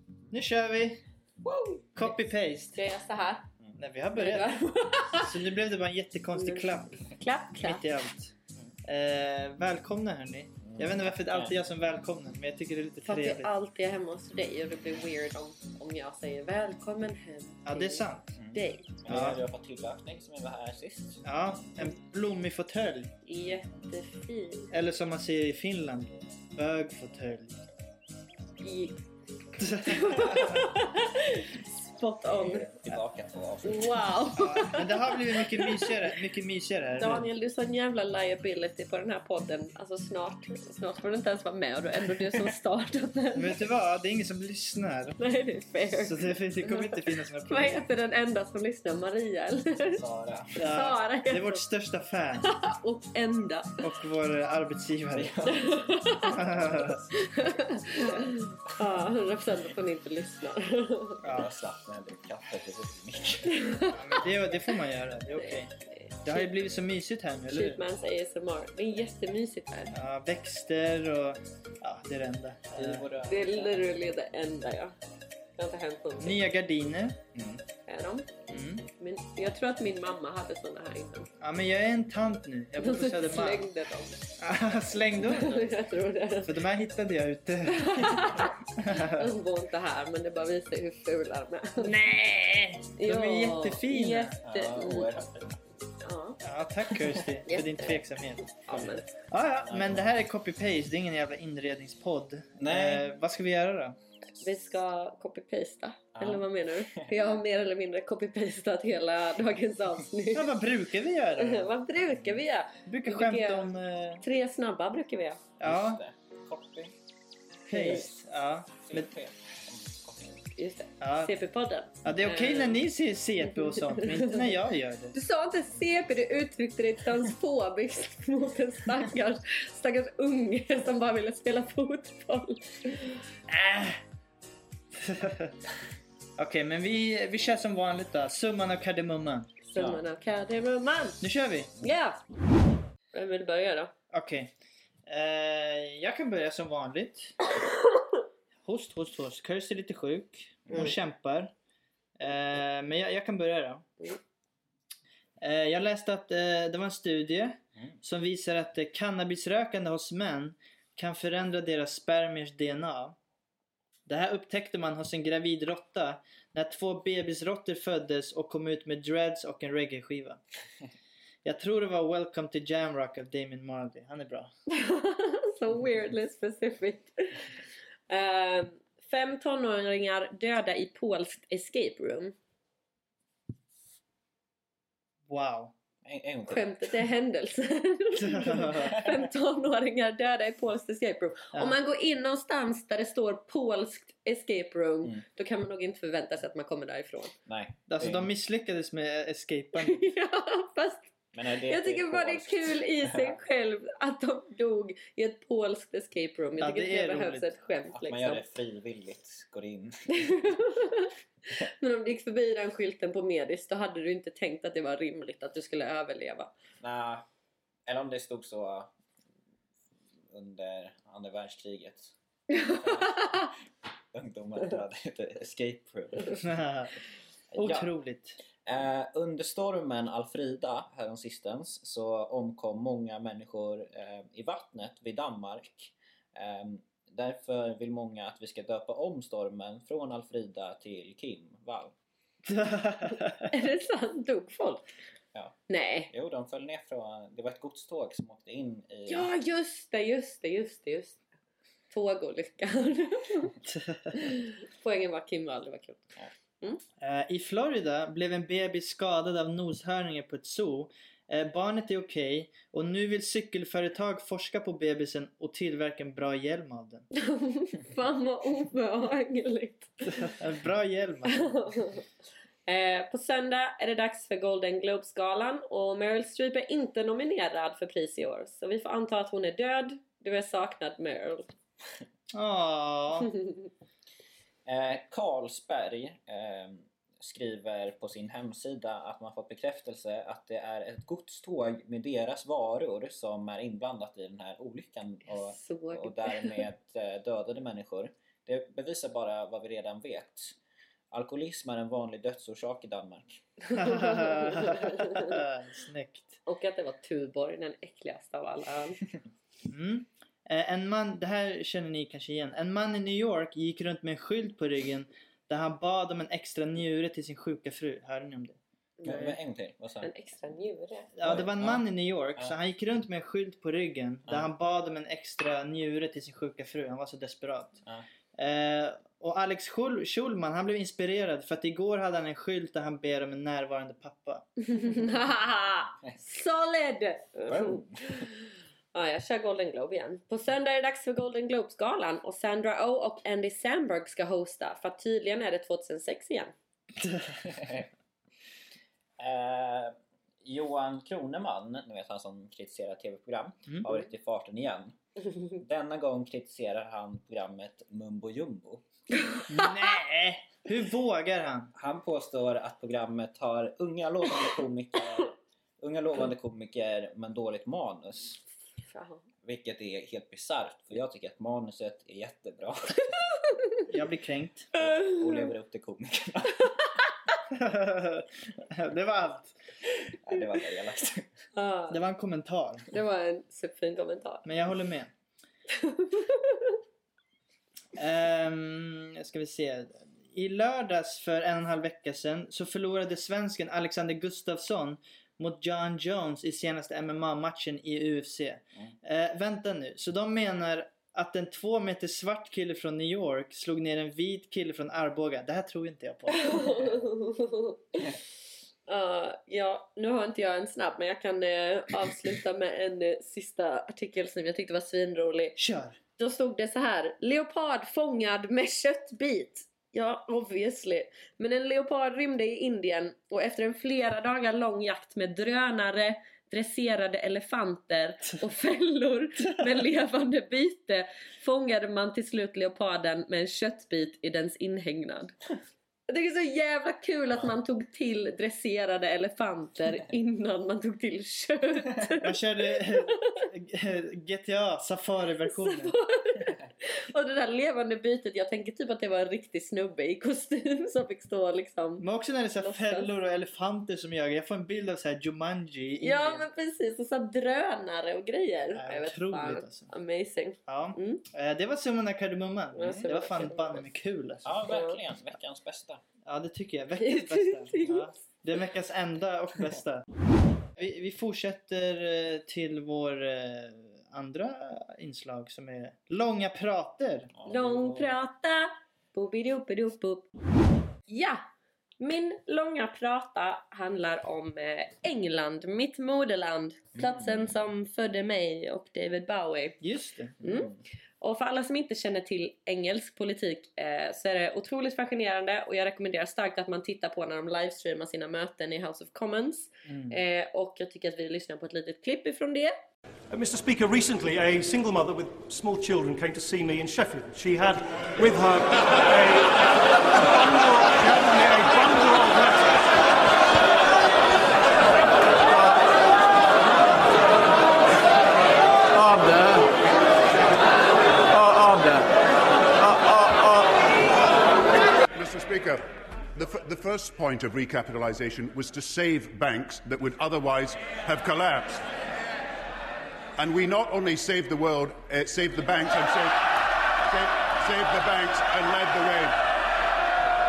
nu kör vi! Wow! Copy-paste! Ska jag göra så här? Nej, vi har börjat. Så nu blev det bara en jättekonstig klapp klapp, klapp. mitt i allt. Eh, välkomna hörni! Jag vet inte varför det är alltid jag som välkomnar, men jag tycker det är lite För att jag trevligt. alltid är hemma hos dig och det blir weird om, om jag säger välkommen hem Ja, det är till sant. dig. Ja. Men ja. du har fått tillökning som vi var här sist. Ja, en blommig fåtölj. Jättefin. Eller som man säger i Finland, bög fåtölj. I spot on. Tillbaka två avsnitt. Wow! Ja, men det har blivit mycket mysigare. Mycket mysigare här. Daniel, du är sån jävla liability på den här podden. Alltså snart, snart får du inte ens vara med och det är ändå du som Men startat den. vet du vad? Det är ingen som lyssnar. Nej, det är Så fair. det, finns- det kommer inte finnas några Vad problem. heter den enda som lyssnar? Maria, eller? Sara. Ja, Sara det är heter vårt största fan Och enda. och vår arbetsgivare. Ja, 100 procent att hon inte lyssnar. Jag slapp när jag drack kaffe precis i micken. Ja, men det, det får man göra. Det är okej. Det har ju blivit så mysigt här nu, eller hur? Shootmans ASMR. Det är jättemysigt här. Ja, växter och... Ja, det är det enda. I Eh, våra... Det är literally det enda jag... Det har inte hänt någonting Nya gardiner. Mm. med dem. Mm. Men jag tror att min mamma hade såna här innan. Ja, men jag är en tant nu. Jag bor på Så Södermalm. slängde dem. Ah, Släng dem då. jag tror det. För de här hittade jag ute. De bor inte här men det bara visar hur fula de är. Nej! De är Ja, jättefina. Jätte... Ja, oerhört fina. Ja, Ja, tack Kirsty för din Jätte. tveksamhet. ja, men Ja, ja, men det här är copy-paste. Det är ingen jävla inredningspodd. Nej. Eh, vad ska vi göra då? vi ska copy-pasta. Ja. Eller vad menar du? Jag har mer eller mindre copy-pastat hela dagens avsnitt. Ja, vad brukar vi göra? Vad brukar vi göra? Vi brukar Vi brukar skämta göra- om... eh, Tre snabba brukar vi göra. ja, Just det. Copy. paste. Ja. Men, CP. Mm, copy. Just det. ja. CP-podden. ja, det är Eh. okej när ni ser CP och sånt, men inte när jag gör det. Du sa inte CP, du uttryckte dig transfobiskt mot en stackars, stackars unge som bara ville spela fotboll. Äh. Okej, men vi, vi kör som vanligt då. Summan av kardemumman. Summan av kardemumman. Nu kör vi! Ja! Vem vill börja då? Okej. Eh, jag kan börja som vanligt. Host, host, host. Kirsty är lite sjuk. Hon Mm. kämpar. Eh, men jag, jag kan börja då. Mm. Eh, jag läste att eh, det var en studie Mm. som visar att eh, cannabisrökande hos män kan förändra deras spermiers DNA. Det här upptäckte man hos en gravid råtta när två bebisråttor föddes och kom ut med dreads och en reggae-skiva. Jag tror det var Welcome to Jamrock av Damien Marley. Han är bra. so weirdly specific. Ehm, fem tonåringar döda i polskt escape room. Wow. En, en gång till. Skämtet är händelsen. Fem tonåringar döda i polskt escape room. Ja. Om man går in någonstans där det står polskt escape room, Mm. då kan man nog inte förvänta sig att man kommer därifrån. Nej. alltså det är- de misslyckades med escapen. ja, fast Men är Mm. det jag tycker bara det är polskt? kul i sig själv att de dog i ett polskt escape room. Jag Ja, tycker det inte är det behövs roligt. ett skämt Att man gör liksom. det frivilligt, går in. Men om du gick förbi den skylten på Medis, då hade du inte tänkt att det var rimligt att du skulle överleva. Nej. Eller om det stod så under andra världskriget. Ungdomar dödade ett escape room. Otroligt. Eh, under stormen Alfrida häromsistens så omkom många människor eh, i vattnet vid Danmark. Eh, därför vill många att vi ska döpa om stormen från Alfrida till Kim Wall. Är det sant? Dog folk? Ja. Nej. Jo, de föll ner från... Det var ett godståg som åkte in i... Ja, just det, just det, just det, just det. Tågolyckan. Poängen var Kim Wall, det var kul. Eh, I Florida blev en bebis skadad av noshörningar på ett zoo. Eh, barnet är okej och nu vill cykelföretag forska på bebisen och tillverka en bra hjälm av den. Fan vad obehagligt. En bra hjälm! alltså. eh, på söndag är det dags för Golden Globes-galan och Meryl Streep är inte nominerad för pris i år. Så vi får anta att hon är död. Du är saknad Meryl. Åh, Eh, Carlsberg eh, skriver på sin hemsida att man fått bekräftelse att det är ett godståg med deras varor som är inblandat i den här olyckan och, Såg och därmed eh, dödade människor. Det bevisar bara vad vi redan vet. Alkoholism är en vanlig dödsorsak i Danmark. Snyggt. Och att det var Tuborg, den äckligaste av alla öl. Mm. Eh, En man, det här känner ni kanske igen. En man i New York gick runt med en skylt på ryggen där han bad om en extra njure till sin sjuka fru. Hörde ni om det? Men, Nej. men en till, vad sa En du? extra njure. Ja, Oj, det var en ja. man i New York, så Ja. han gick runt med en skylt på ryggen där Ja. han bad om en extra njure till sin sjuka fru. Han var så desperat. Ja. Eh, och Alex Schul- Schulman, han blev inspirerad för att igår hade han en skylt där han ber om en närvarande pappa. Solid! Boom. ja, jag kör Golden Globe igen. På söndag är det dags för Golden Globes-galan och Sandra Oh och Andy Samberg ska hosta för att tydligen är det 2006 igen. eh, Johan Kroneman, ni vet han som kritiserar tv-program, Mm. har varit i farten igen. Denna gång kritiserar han programmet Mumbo Jumbo. Nej! Hur vågar han? Han påstår att programmet har unga lovande komiker, unga lovande komiker men dåligt manus. Fan. Vilket är helt bisarrt för jag tycker att manuset är jättebra Jag blir kränkt. och lever upp till komikerna. det var allt. Nej, det var det elakt. Ja, Det var en kommentar. det var en superfin kommentar. Men jag håller med. Ehm, ska vi se. I lördags för en och en halv vecka sedan så förlorade svensken Alexander Gustafsson mot John Jones i senaste MMA-matchen i UFC. Mm. Eh, vänta nu, så de menar att en två meter svart kille från New York slog ner en vit kille från Arboga. Det här tror inte jag på. Ja, ja, nu har inte jag en snabb men jag kan eh, avsluta med en eh, sista artikel som jag tyckte var svinrolig. Kör! Då stod det så här. Leopard fångad med köttbit. Ja, obviously. Men en leopard rymde i Indien och efter en flera dagar lång jakt med drönare, dresserade elefanter och fällor med levande byte fångade man till slut leoparden med en köttbit i dens inhägnad. Jag tycker det är så jävla kul att man tog till dresserade elefanter innan man tog till kött. Jag körde eh, GTA Safari-versionen. och det där levande bytet, jag tänker typ att det var en riktig snubbe i kostym som fick stå liksom. Men också när det är så här Låtsas. fällor och elefanter som jagar. Jag får en bild av så här Jumanji i Ja Indien. men precis, och så här drönare och grejer. Ja, Jag vet Otroligt fan. alltså. Amazing. Ja. Mm. Eh, Det var summan av kardemumman. Ja, summan Det var av fan kardemumman. banne mig kul alltså. Ja, verkligen. Veckans bästa. Ja det tycker jag. Veckans bästa. Ja. Det är veckans enda och bästa. Vi, vi fortsätter eh, till vår eh, andra inslag som är långa prater. Ja, vi får- Långprata! Boobidoopidoop. Ja! Min långa prata handlar om eh, England, mitt moderland. Platsen Mm. som födde mig och David Bowie. Just det. Mm. Och för alla som inte känner till engelsk politik eh, så är det otroligt fascinerande och jag rekommenderar starkt att man tittar på när de livestreamar sina möten i House of Commons. Mm. Eh, och jag tycker att vi lyssnar på ett litet klipp ifrån det. Uh, Mr. Speaker, recently a single mother with small children came to see me in Sheffield. She had with her a bundle, pardon me, a bundle of letters. Arm there. Oh, arm there. Oh, Mr. Speaker, the, f- the first point of recapitalisation was to save banks that would otherwise have collapsed. And we not only saved the world, uh, saved the banks, and saved, saved, saved the banks and led the way.